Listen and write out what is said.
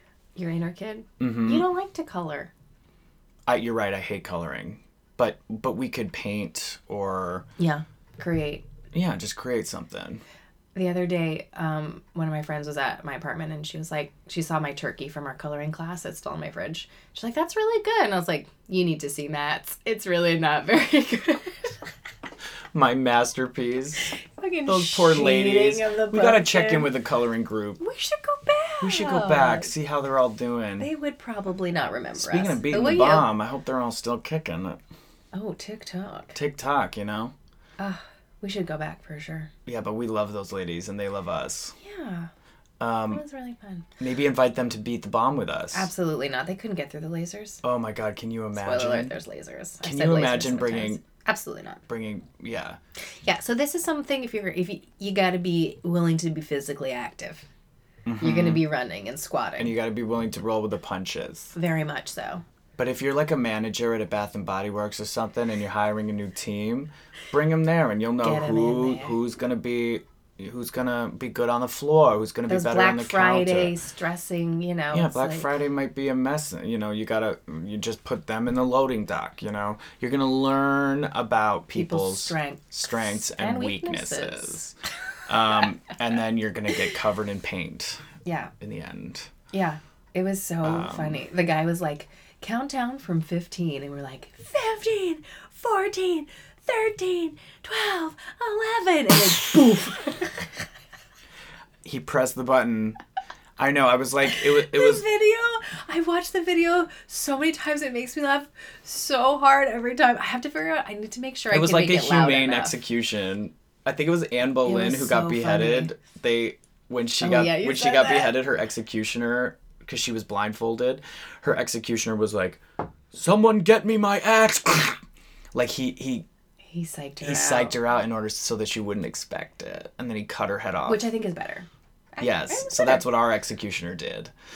Your inner kid? Mm-hmm. You don't like to color. I, you're right. I hate coloring, but but we could paint or Yeah. Create. yeah, just create something. The other day, um, one of my friends was at my apartment and she was like, she saw my turkey from our coloring class. It's still in my fridge. She's like, that's really good. And I was like, you need to see Matt's. It's really not very good. My masterpiece. Fucking Those poor shading ladies. of the We gotta check in pumpkin. with the coloring group. We should go back. We should go back, see how they're all doing. They would probably not remember us. Speaking of but beating will the you? bomb, I hope they're all still kicking. Oh, TikTok. TikTok, you know. We should go back for sure. Yeah, but we love those ladies and they love us. Um, Yeah. Mm. that was really fun. Maybe invite them to beat the bomb with us. Absolutely not. They couldn't get through the lasers. Oh my God! Can you Spoiler alert, imagine there's lasers. Can I said you lasers imagine so many bringing- times. Absolutely not. bringing? Yeah, Yeah, so this is something if you're if you, you got to be willing to be physically active. You're going to be running and squatting. Mm-hmm. and you got to be willing to roll with the punches. Very much so. But if you're like a manager at a Bath and Body Works or something, and you're hiring a new team, bring them there, and you'll know Get 'em who in there. who's gonna be who's gonna be good on the floor, who's gonna Those be better on Black the Friday counter. stressing, you know. Yeah, it's Black like- Friday might be a mess. You know, you gotta you just put them in the loading dock. You know, you're gonna learn about People's people's, strengths strengths and, and weaknesses, weaknesses. um, and then you're gonna get covered in paint Yeah. in the end. Yeah, it was so Um, funny. The guy was like, countdown from 15, and we're like, 15, 14, 13, 12, 11, and then poof. He pressed the button. I know. I was like, it was. It the was video, I watched the video so many times, it makes me laugh so hard every time. I have to figure out, I need to make sure I it was can like a make it loud humane enough. execution. I think it was Anne It Boleyn was who so got beheaded. funny. Oh, They when she got yeah, you when she said got that. beheaded, her executioner because she was blindfolded, her executioner was like, "Someone get me my axe!" like he he He psyched her he psyched her out in order so that she wouldn't expect it, and then he cut her head off. Which I think is better. yes, so that's what our executioner did.